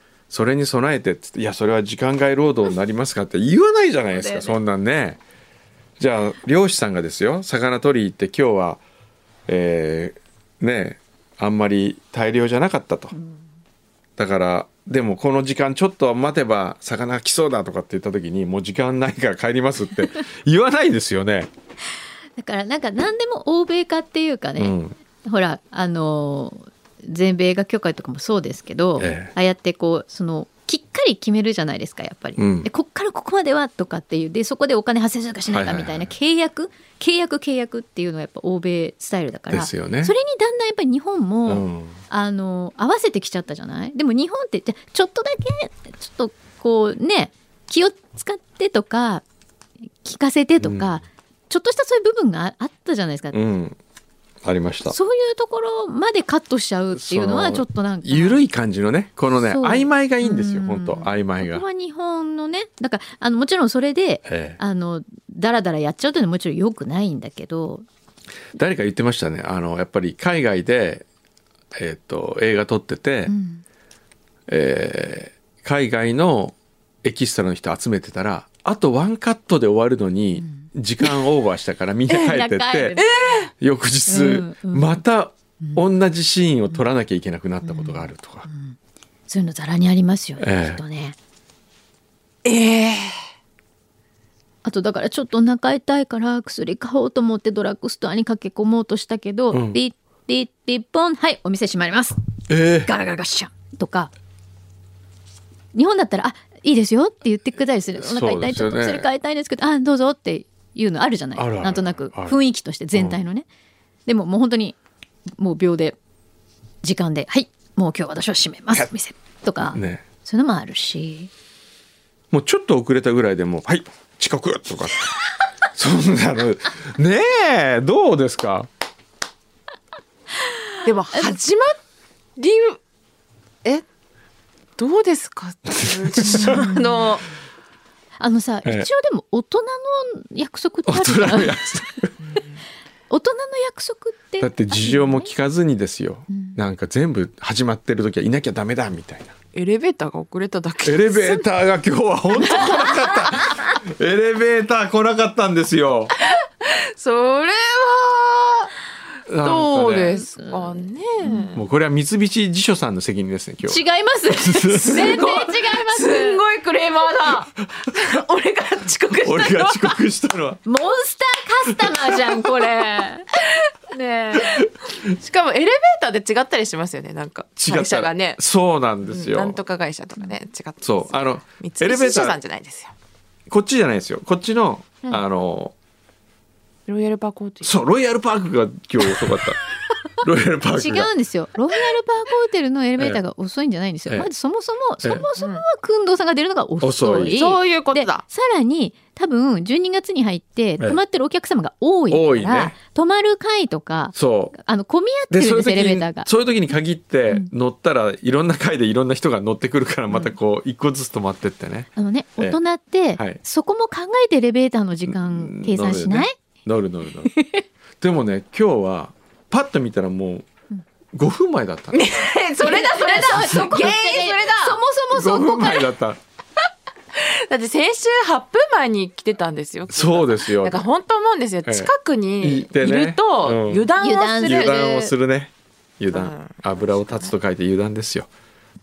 それに備えてっつって「いやそれは時間外労働になりますか」って言わないじゃないですかそ,、んなんね。じゃあ漁師さんがですよ魚取り行って今日はえーねあんまり大量じゃなかったと。だからでもこの時間ちょっと待てば魚が来そうだとかって言った時にもう時間ないから帰りますって言わないですよね。だからなんか何でも欧米化っていうかね。うんほらあのー全米映画協会とかもそうですけど、ええああやってこうそのきっかり決めるじゃないですかやっぱり、うんでこっからここまではとかっていうでそこでお金発生するかしないはかいはみいはたいいな契約、契約契約っていうのはやっぱ欧米スタイルだからですよねそれにだんだんやっぱり日本も、うんあの合わせてきちゃったじゃないでも日本ってじゃあちょっとだけちょっとこうね気を使ってとか聞かせてとか、ちょっとしたそういう部分がああったじゃないですか、うん、ありました。そういうところまでカットしちゃうっていうのはちょっとなんか。ゆるい感じのね、このね、そう曖昧がいいんですよ、うん本当曖昧がここ。は日本のねだからあのもちろんそれで、ええあのだらだらやっちゃうというのはもちろん良くないんだけど誰か言ってましたね、あの、やっぱり海外で。えっ、と、映画撮ってて、んえー海外のエキストラの人集めてたら。あとワンカットで終わるのに、時間オーバーし たから、みんな帰ってっ帰るて。 翌日、うんうんまた同じシーンを撮らなきゃいけなくなったことがあるとか。そういうのざらにありますよね、ええきっとね。ええあとだからちょっとお腹痛いから薬買おうと思ってドラッグストアに駆け込もうとしたけど、うんリッリッリッポンはいお店閉まりますえガラガラガッシャンとか日本だったら「あいいですよ」って言ってくれたりするお腹そう痛でいすちょよっねと薬買いたいですけど「あどうぞ」っていうのあるじゃないあるあるなんとなくある雰囲気として全体のね、でももう本当にもう秒で時間で「はいもう今日私は閉めます店」とか、えね。そういうのもあるしもうちょっと遅れたぐらいでもうはい遅刻とか そんなのねえどうですかでも始まりえどうですかちょっとあ のあのさ、ええ一応でも大人の約束って大ある人じゃんのやつ大人の約束って だって事情も聞かずにですよ、んなんか全部始まってる時はいなきゃダメだみたいなエレベーターが遅れただけエレベーターが今日は本当来なか ったエレベーター来なかったんですよそれはなんかねどうですかね、もうこれは三菱地所さんの責任ですね今違 日います。全然違います。すんごいクレーマ ーだ俺が遅刻俺したがの遅刻したのはモンスターカスタマーじゃん、これ。ねえ。しかもエレベーターで違ったりしますよねなんか違っ会た社がねそうなんですよ、なんとか会社とかね違ったりするそうあの三エレベ菱ータ社さーんじゃないですよこっちじゃないですよこっちの、あのロイヤルパーコートそうロイヤルパークが今日遅かった ロイヤルパー違クがうんですよ。ロイヤルパークホテルのエレベーターが遅いんじゃないんですよ。ええまずそもそも、ええそもそもは、くんどうさんが出るのが遅い。遅いそういうことだでさらに、多分、12月に入って、泊まってるお客様が多い多いから、ね泊まる回とか、そうあの、混み合でってるそんうでいうす、時エレベーターにが。そういう時に限って乗ったらいろんな階でいろんな人が乗ってくるからまたこう一個ずつ止まってってねあのね、ええ大人って、はいそこも考えてエレベーターの時間計算しない、乗る乗る乗 るでもね今日はパッと見たらもう5分前だったね えそれだそれだそこ原因それだそもそもそ5こ分から前だっただって先週8分前に来てたんですよそうですよだから本当思うんですよええ近くにいいてねるとうん油断をす油油る断をするね油断、う油を断つと書いて油断ですよ